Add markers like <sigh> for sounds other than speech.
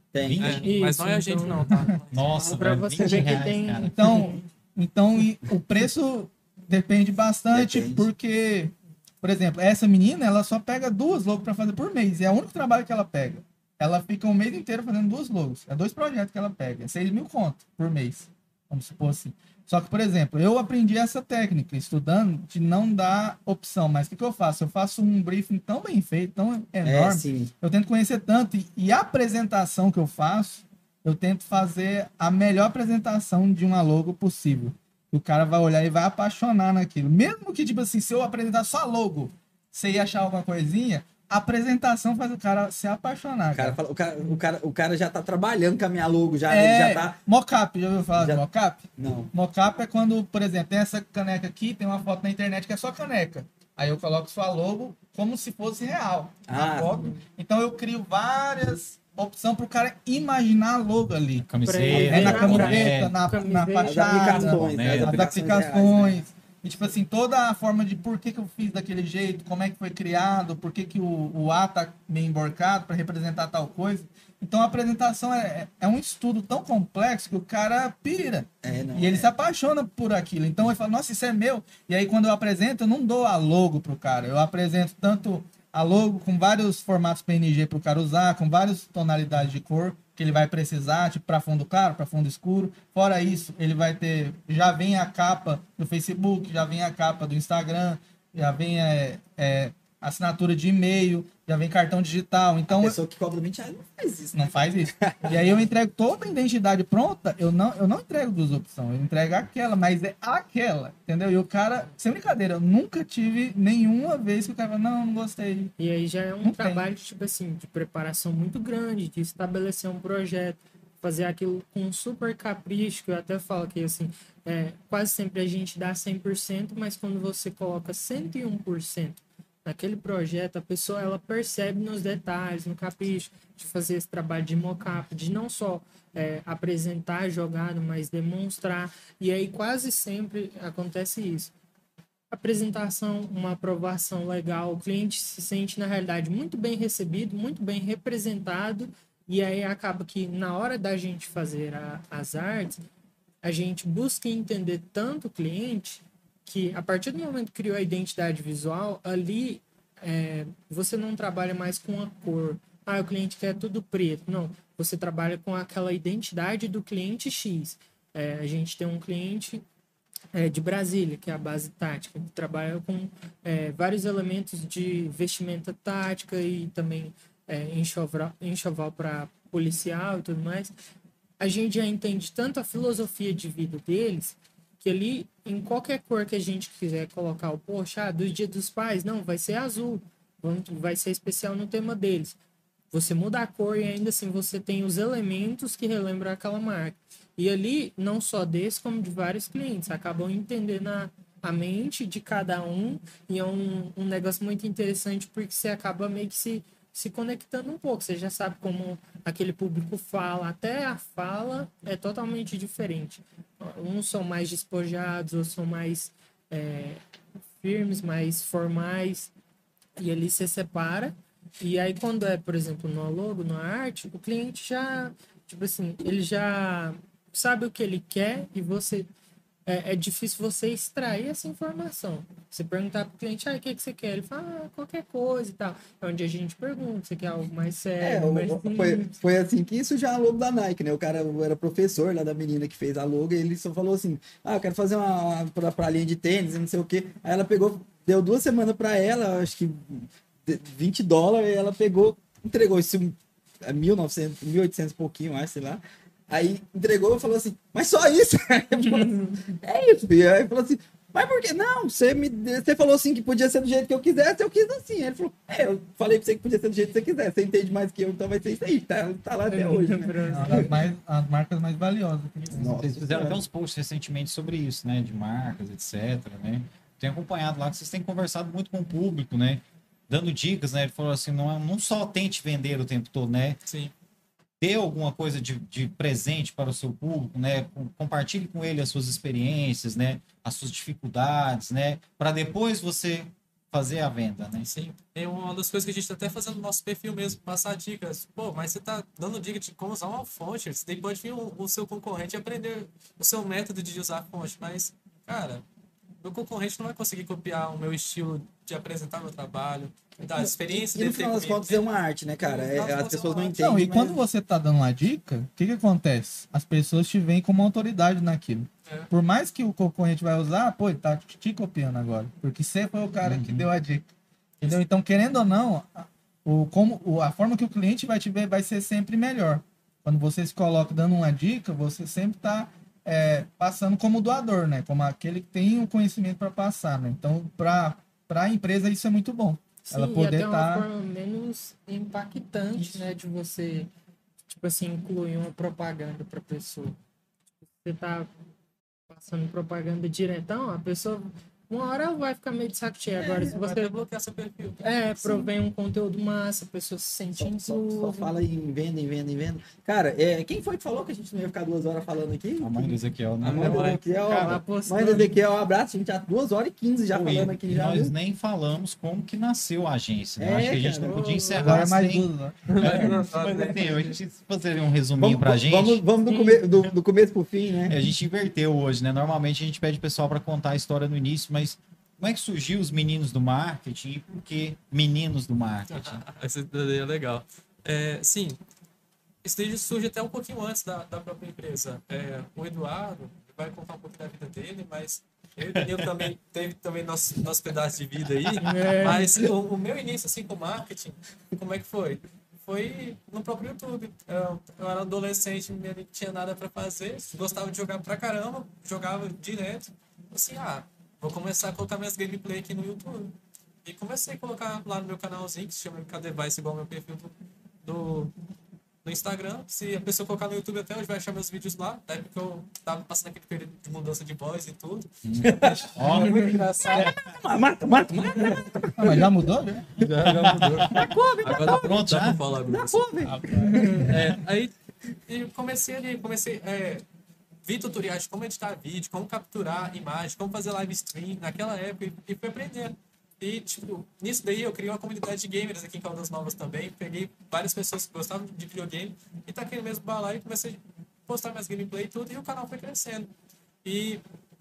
Tem. É, mas não é a Isso, gente então- não, tá? <laughs> Nossa, Pra velho, você 20 ver que reais, tem- cara. Então, então e o preço depende bastante, Depende. porque, por exemplo, essa menina, ela só pega duas logos para fazer por mês. É o único trabalho que ela pega. Ela fica um mês inteiro fazendo duas logos. É dois projetos que ela pega. É 6 mil conto por mês. Vamos supor assim. Só que, por exemplo, eu aprendi essa técnica, estudando, de não dar opção. Mas o que, que eu faço? Eu faço um briefing tão bem feito, tão É, enorme, sim. eu tento conhecer tanto e, e a apresentação que eu faço, eu tento fazer a melhor apresentação de uma logo possível. O cara vai olhar e vai apaixonar naquilo. Mesmo que, tipo assim, se eu apresentar só logo, você ia achar alguma coisinha, a apresentação faz o cara se apaixonar. O cara, Cara. fala- o, cara, o, cara, o cara já tá trabalhando com a minha logo, já, ele É, já tá... mocap, já ouviu falar Já- de mocap? Não. Mocap é quando, por exemplo, tem essa caneca aqui, tem uma foto na internet que é só caneca. Aí eu coloco sua logo como se fosse real. na Ah, foto. Então eu crio várias opções para o cara imaginar a logo ali. Camiseta, É na na camiseta, boné. na, na Camiseta. as fachada, aplicações, né? né? As as aplicações. aplicações. reais, né? E, tipo assim, toda a forma de por que, que eu fiz daquele jeito, como é que foi criado, por que, que o, o A tá meio emborcado para representar tal coisa. Então a apresentação é, é um estudo tão complexo que o cara pira. É, não, E ele é. se apaixona por aquilo. Então ele fala, nossa, isso é meu. E aí quando eu apresento, eu não dou a logo pro cara. Eu apresento tanto a logo com vários formatos PNG pro cara usar, com várias tonalidades de cor que ele vai precisar, tipo para fundo claro, para fundo escuro. Fora isso, ele vai ter, já vem a capa do Facebook, já vem a capa do Instagram, já vem é, é, assinatura de e-mail, já vem cartão digital. Então A pessoa que cobra 20 reais não faz isso. não faz isso. E aí eu entrego toda a identidade pronta, eu não, eu não entrego duas opções, eu entrego aquela, mas é aquela, entendeu? E o cara, sem brincadeira, eu nunca tive nenhuma vez que o cara fala, não, não gostei. E aí já é um Não tem. trabalho, tipo assim, de preparação muito grande, de estabelecer um projeto, fazer aquilo com um super capricho, que eu até falo que, assim, é, quase sempre a gente dá 100%, mas quando você coloca 101% naquele projeto, a pessoa, ela percebe nos detalhes, no capricho, de fazer esse trabalho de mockup, de não só é, apresentar a jogada, mas demonstrar. E aí quase sempre acontece isso apresentação, uma aprovação legal, o cliente se sente na realidade muito bem recebido, muito bem representado, e aí acaba que na hora da gente fazer a- as artes, a gente busca entender tanto o cliente que a partir do momento que criou a identidade visual, ali é, você não trabalha mais com a cor. Ah, o cliente quer tudo preto. Não, você trabalha com aquela identidade do cliente X. É, a gente tem um cliente é, de Brasília, que é a base tática, que trabalha com é, vários elementos de vestimenta tática e também é, enxoval, enxoval para policial e tudo mais. A gente já entende tanto a filosofia de vida deles que ali, em qualquer cor que a gente quiser colocar o poxa, ah, do Dia dos Pais, não, vai ser azul, vai ser especial no tema deles. Você muda a cor e ainda assim você tem os elementos que relembram aquela marca. E ali, não só desse, como de vários clientes, acabam entendendo a, a mente de cada um. E é um, um negócio muito interessante porque você acaba meio que se, se conectando um pouco. Você já sabe como aquele público fala, até a fala é totalmente diferente. Uns são mais despojados, outros são mais é, firmes, mais formais, e ali você separa. E aí, quando é, por exemplo, no logo, na arte, o cliente já, tipo assim, ele já sabe o que ele quer e você é, é, difícil você extrair essa informação. Você perguntar para o cliente, ah, o que, que você quer? Ele fala, ah, qualquer coisa e tal. É onde a gente pergunta, você quer algo mais sério, É, mais foi, foi assim que surgiu a logo da Nike, né? O cara era professor lá da menina que fez a logo e ele só falou assim: Ah, eu quero fazer uma, uma pra, linha de tênis não sei o quê. Aí ela pegou, deu duas semanas pra ela, acho que de- 20 dólares, ela pegou, entregou isso é 1900, 1800 e pouquinho, acho, sei lá. Aí entregou e falou assim, mas só isso? <laughs> Assim, é isso, filho. Aí falou assim, mas por que? Não, você, me, você falou assim que podia ser do jeito que eu quisesse, eu quis assim. Aí ele falou, é, eu falei pra você que podia ser do jeito que você quiser. Você entende mais que eu, então vai ser isso aí. Tá, tá lá até hoje. né? Uma das mais, as marcas mais valiosas. Nossa Vocês fizeram até uns posts recentemente sobre isso, né? De marcas, etc, né? Tenho acompanhado lá que vocês têm conversado muito com o público, né? Dando dicas, né? Ele falou assim, não, não só tente vender o tempo todo, né? Sim. Dê alguma coisa de, de presente para o seu público, né? Com- Compartilhe com ele as suas experiências, né? As suas dificuldades, né? Para depois você fazer a venda, né? Sim. É uma das coisas que a gente tá até fazendo no nosso perfil mesmo, passar dicas. Pô, mas você tá dando dica de como usar uma fonte. Você pode vir o, o seu concorrente aprender o seu método de usar a fonte. Mas, cara, meu concorrente não vai conseguir copiar o meu estilo de apresentar meu trabalho, da experiência E no dele ter final das contas é uma arte, né, cara? É- No as é pessoas não entendem. Não, e mas- quando você tá dando uma dica, o que que acontece? As pessoas te veem como autoridade naquilo. É. Por mais que o concorrente vai usar, pô, ele tá te copiando agora. Porque você foi o cara que deu a dica. Entendeu? Então, querendo ou não, a- o, como, o- a forma que o cliente vai te ver vai ser sempre melhor. Quando você se coloca dando uma dica, você sempre tá é, passando como doador, né? Como aquele que tem o conhecimento para passar, né? Então, para a empresa, isso é muito bom. Sim, ela e poder até uma tá- forma menos impactante, né, de você, tipo assim, incluir uma propaganda para pessoa. Você tá passando propaganda diretão, a pessoa uma hora vai ficar meio de saco cheio. Agora, se você bloquear seu perfil. é, provém um conteúdo massa, a pessoa se sente Só, só, só fala em venda, em venda, em venda. Cara, é, quem foi que falou que a gente não ia ficar duas horas falando aqui? A mãe do Ezequiel, né? A mãe do. Ezequiel, postou. Mãe do Ezequiel, um abraço. A gente já duas horas e quinze já Pô, falando aqui e já. nós viu? nem falamos como que nasceu a agência. Né? É, Acho que a gente cara. não podia encerrar Agora é mais sem... duas, né? Mas, assim, a gente fazer um resuminho Vamos, pra gente. vamos, vamos do, come, do, do começo pro fim, né? É, A gente inverteu hoje, né? Normalmente a gente pede o pessoal para contar a história no início, mas como é que surgiu os meninos do marketing e por que meninos do marketing? <laughs> Essa daí é legal. É, sim, esse daí surge até um pouquinho antes da, da própria empresa. É, o Eduardo vai contar um pouco da vida dele, mas eu e o Danilo também teve também nosso, nosso pedaço de vida aí. É. Mas o, o meu início assim com marketing, como é que foi? Foi no próprio YouTube. Eu, eu era adolescente, não tinha nada para fazer, gostava de jogar pra caramba, jogava direto. Assim, ah, vou começar a colocar minhas gameplay aqui no YouTube. E comecei a colocar lá no meu canalzinho, que se chama MKDevice, igual meu perfil do, do, no Instagram. Se a pessoa colocar no YouTube até hoje, vai achar meus vídeos lá. Da época eu tava passando aquele período de mudança de voz e tudo. Ó, <laughs> É muito engraçado. Mata, mata, mata. Ah, mas já mudou, né? Já, já mudou. <laughs> Agora dá, pronto, já? falar. Pô, velho. É, aí eu comecei ali, comecei. É, vi tutoriais de como editar vídeo, como capturar imagem, como fazer live stream naquela época e, e fui aprendendo. E, tipo, nisso daí eu criei uma comunidade de gamers aqui em Caldas Novas também. Peguei várias pessoas que gostavam de videogame e taquei no mesmo balaio e comecei a postar minhas gameplay e tudo e o canal foi crescendo. E